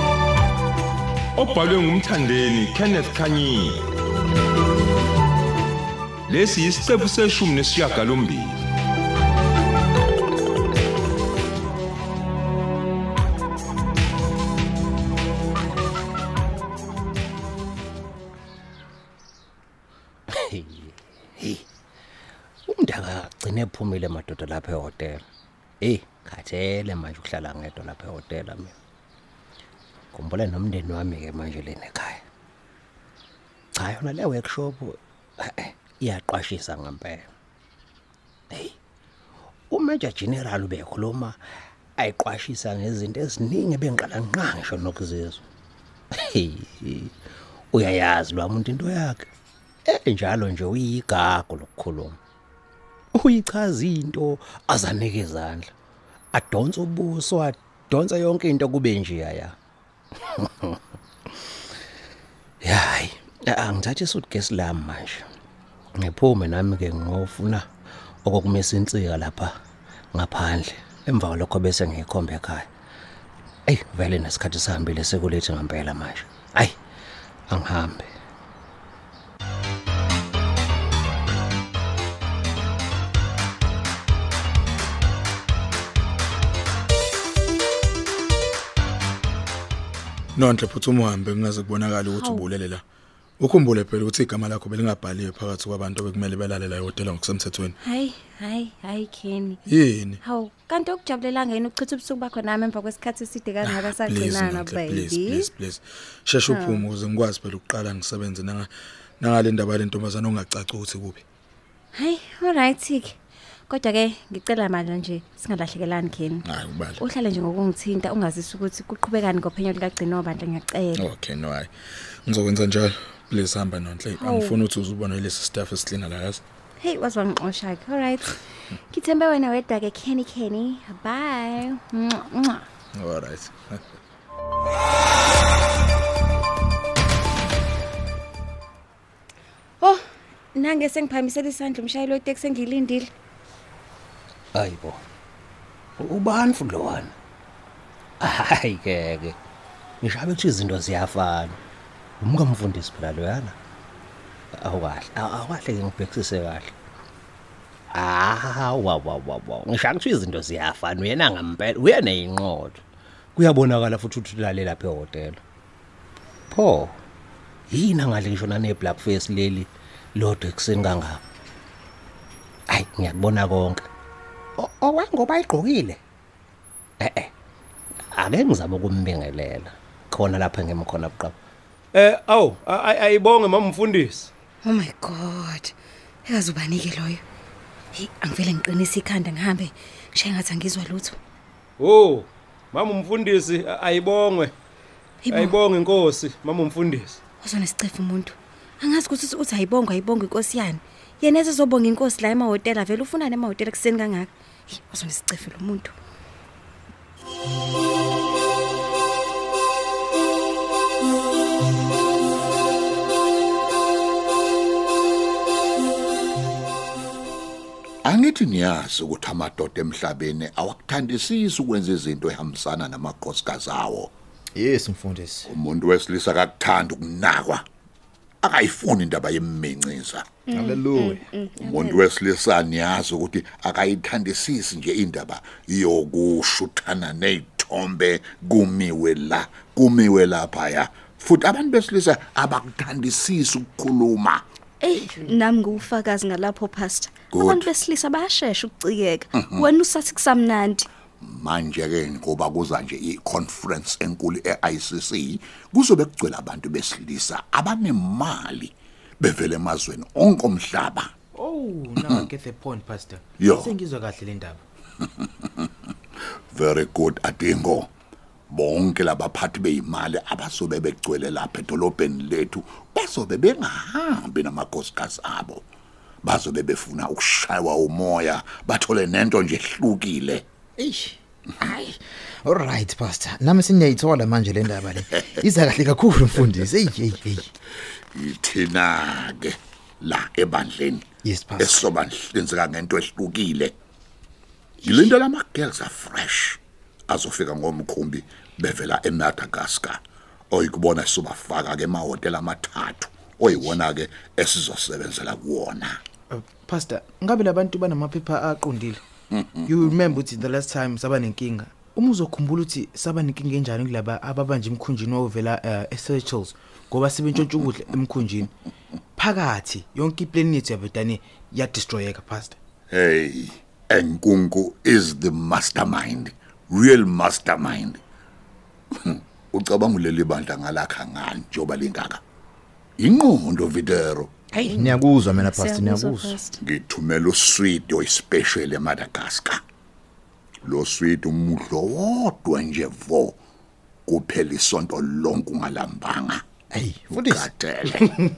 Obhalwe ngumthandeni Kenneth Kanyile. Lesi isiqephu seshumi nesishiyagalombili. Umndaka gcine ephumile madoda lapha ehotel hey khathele manje ukuhlala ngedwa lapha ehotel mina. Kumbule nomndeni wami ke manje lena ekhaya cha yona le workshop iyaqwashisa ngempela. Hey uMajor General ubekhuluma ayiqwashisa ngezinto eziningi bengiqala nqa ngisho nokuzizwa. Uyayazi lwa muntu into yakhe. Enjalo nje uyigagu lokukhuluma. Uyichaza into azanike izandla. Adonsa ubuso adonsa yonke into kube nje yaya. Yayi angithathe suitcase lami manje. Ngiphume nami ke ngofuna okokumisa insika lapha ngaphandle emva kwalokho bese ngiyikhomba ekhaya. Ey vele nesikhathi sihambile sekulethe ngempela manje. Hayi angihambe. Nonhle phuthuma uhambe kungaze kubonakala ukuthi ubulele la. Ukhumbule phela ukuthi igama lakho belingabhaliwe phakathi kwabantu bekumele belale la ehotela ngokusemthethweni. Hayi, hayi, hayi Kenny. Yini? Hawu, kanti okujabulelanga yini ukuchitha ubusuku bakho nami emva kwesikhathi eside kangaka Please, sagcinana Nonhle, please, baby. please, please. Sheshe uphume ukuze ngikwazi phela ukuqala ngisebenze nanga nangale ndaba lentombazana ongacaci ukuthi kuphi. Hayi, alright ke. Kodwa ke ngicela manje nje singalahlekelani Kenny. Hayi ubale. Uhlale nje ngokungithinta ungazisi ukuthi kuqhubekani ngophenyo likagcino bandla ngiyacela. Okay, no hayi. Ngizokwenza njalo. Please hamba Nonhle. Hawu. Angifuni ukuthi uzubone lesi staff esihlina la yazi. Hey, wazwangixosha ke. Alright. Ngithembe wena wedwa ke Kenny Kenny. Bye. Mwah, mwah. All right. Oh, nange sengiphamisela isandla umshayeli weteksi engilindile. Hayibo ubani futhi lowana hayi ke ke. Ngishabe ukuthi izinto ziyafana. Umkamfundisi phela loyana awukahle awukahle ke ngibhekisise kahle. Ah wa wa wa wa ngisho ukuthi izinto ziyafana uyena ngempela uyena inqodo kuyabonakala futhi ukuthi ulale lapha ehotel. Pho yini ngale ngisho nane black face leli lodwa ekseni kangaka? Hayi ngiyakubona konke. Owangoba ayigqokile eh eh ake ngizama ukumbingelela khona lapha ngemkhona buqaba Eh awu ayibonge mama mfundisi. Oh my god. Ekazi ubanike loyo. Hey, angivele ngiqinisa ikhanda ngihambe ngishaye ngathi angizwa lutho. Oh mama mfundisi a- ayibongwe. Ayibonge inkosi mama mfundisi. uzona sicefe umuntu. Angazi ukuthi uthi ayibonga ayibonga inkosi yani. Yena ezobonga inkosi la emahotela vele ufunani emahotela kuseni kangaka. Hey, uzona sicefe lo muntu. Angithi niyazi ukuthi amadoda emhlabeni awakuthandisisi ukwenza izinto ehambisana namakhosikazi awo. Yes mfundisi. Umuntu wesilisa akakuthanda ukunakwa. Akayifuni indaba yemincisa. Haleluya. Umuntu wesilisa niyazi ukuthi akayithandisisi nje indaba yokushuthana nezithombe kumiwe la, kumiwe lapha ya. Futhi abantu besilisa abakuthandisisi ukukhuluma. Ey, nami ngufakazi ngalapho pastor. Good. Abantu besilisa bayashesha ukucikeka. Wena usathi kusamnandi. Manje ke ngoba kuza nje iconference enkulu eICC kuzobe kugcwele abantu besilisa abanemali bevele emazweni onke omhlaba Oh, now I get the point, Pastor. Yo. Sengizwa kahle le ndaba. very good adingo bonke labaphathi beimali abasobe begcwele lapha edolobheni lethu bazobe bengahambi namakhosikazi abo bazobe befuna ukushaywa umoya bathole nento nje ehlukile Eish. Hayi. Alright pastor. Nami siniyayithola manje le ndaba le. Iza kahle kakhulu mfundisi. Ey hey hey. ithina ke la ebandleni Yes, Pastor. esoba nhlinzeka ngento ehlukile yilinto lama girls are fresh azofika ngomkhumbi bevela eMadagascar oyikubona sobafaka ke emahotela amathathu oyiwona ke esizosebenzela kuwona Uh, pastor ngabe labantu banamaphepha aqondile you remember ukuthi the last time saba nenkinga? Uma uzokhumbula ukuthi saba nenkinga enjani kulaba ababanje emkhunjini wovela uh, essentials ngoba sebentshontsha ukudla emkhunjini. Phakathi yonke iplan yethu yabedane yadestroyeka pastor. Hey enkunku is the mastermind real mastermind. Ucabanga leli bandla ngalakha ngani njoba lingaka? Inqondo videro. Hey. Niyakuzwa mina pastor Siyakuzwa, niyakuzwa ngithumela usweet oyispecial eMadagascar lo sweet umudlo wodwa nje vo kuphela isonto lonke ungalambanga hey mfundisi gadele